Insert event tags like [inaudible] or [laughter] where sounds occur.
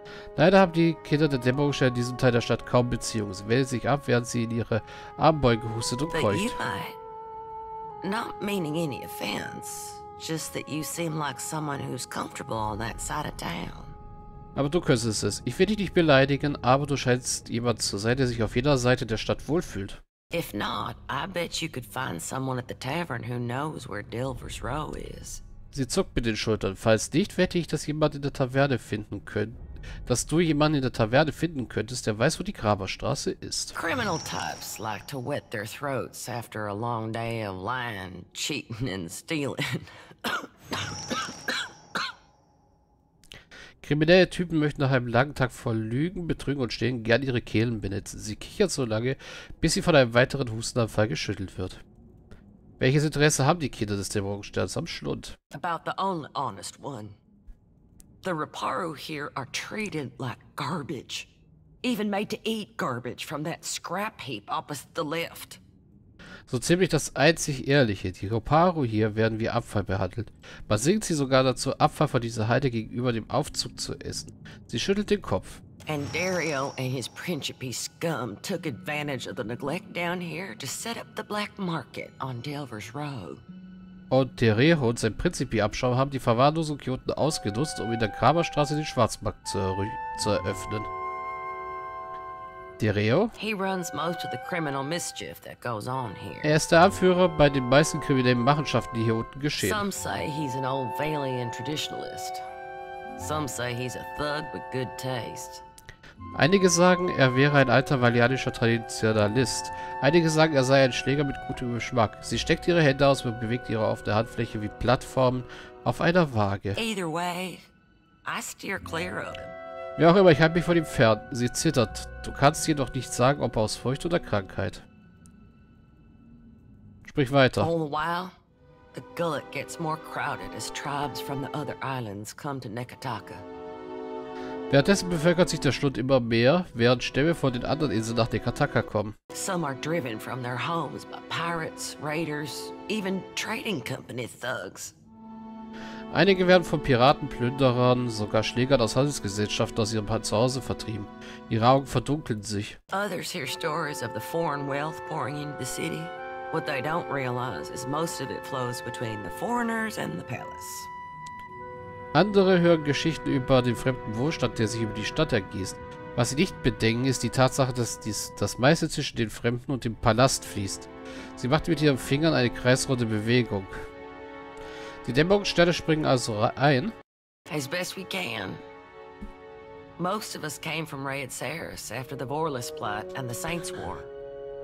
Leider haben die Kinder der Dämmerungsstern in diesem Teil der Stadt kaum Beziehungen. Sie melden sich ab, während sie in ihre Armbeuge hustet und keucht. Not meaning any offense, just that you seem like someone who's comfortable on that side of town. Aber du könntest es. Ich will dich nicht beleidigen, aber du scheinst jemand zu sein, der sich auf jeder Seite der Stadt wohlfühlt. If not, I bet you could find someone at the tavern who knows where Delver's Row is. Sie zuckt mit den Schultern. Falls nicht, wette ich, dass jemand in der Taverne finden könnte. Dass du jemanden in der Taverne finden könntest, der weiß, wo die Graberstraße ist. Criminal types like to wet their throats after a long day of lying, cheating, and stealing. [coughs] Kriminelle Typen möchten nach einem langen Tag voll Lügen, Betrügen und Stehlen gern ihre Kehlen benetzen. Sie kichert so lange, bis sie von einem weiteren Hustenanfall geschüttelt wird. Welches Interesse haben die Kinder des Dämmerungssterns am Schlund? About the only honest one. The Raparu here are treated like garbage. Even made to eat garbage from that scrap heap opposite the lift. So ziemlich das einzig Ehrliche. Die Roparu hier werden wie Abfall behandelt. Man singt sie sogar dazu, Abfall von dieser Heide gegenüber dem Aufzug zu essen. Sie schüttelt den Kopf. And Dario and his Principe scum took advantage of the neglect down here to set up the black market on Delver's Row. Und Tereho und sein Prinzipi-Abschaum haben die verwahrlosen Kyoten ausgenutzt, um in der Kramerstraße den Schwarzmarkt zu, zu eröffnen. Here. Er ist der Anführer bei den meisten kriminellen Machenschaften, die hier unten geschehen. Some say he's an old Valian traditionalist. Some say he's a thug with good taste. Einige sagen, er wäre ein alter valianischer Traditionalist. Einige sagen, er sei ein Schläger mit gutem Geschmack. Sie steckt ihre Hände aus und bewegt ihre offene Handfläche wie Plattformen auf einer Waage. Either way, I steer clear of him. Wie auch immer, ich halte mich von ihm fern. Sie zittert. Du kannst jedoch nicht sagen, ob aus Furcht oder Krankheit. Sprich weiter. All the while, the gullet gets more crowded as tribes from the other islands come to Nekataka. Währenddessen bevölkert sich der Schlund immer mehr, während Stämme von den anderen Inseln nach Nekataka kommen. Some are driven from their homes by pirates, raiders, even trading company thugs. Einige werden von Piraten, Plünderern, sogar Schlägern aus Handelsgesellschaften aus ihrem Zuhause vertrieben. Ihre Augen verdunkeln sich. Others hear stories of the foreign wealth pouring into the city. What they don't realize is most of it flows between the foreigners and the palace. Andere hören Geschichten über den fremden Wohlstand, der sich über die Stadt ergießt. Was sie nicht bedenken, ist die Tatsache, dass dies, das meiste zwischen den Fremden und dem Palast fließt. Sie macht mit ihren Fingern eine kreisrunde Bewegung. Die Dämmerungssterne springen also ein. As best we can. Most of us came from Rayed Saris after the Vorless Plot and the Saints War.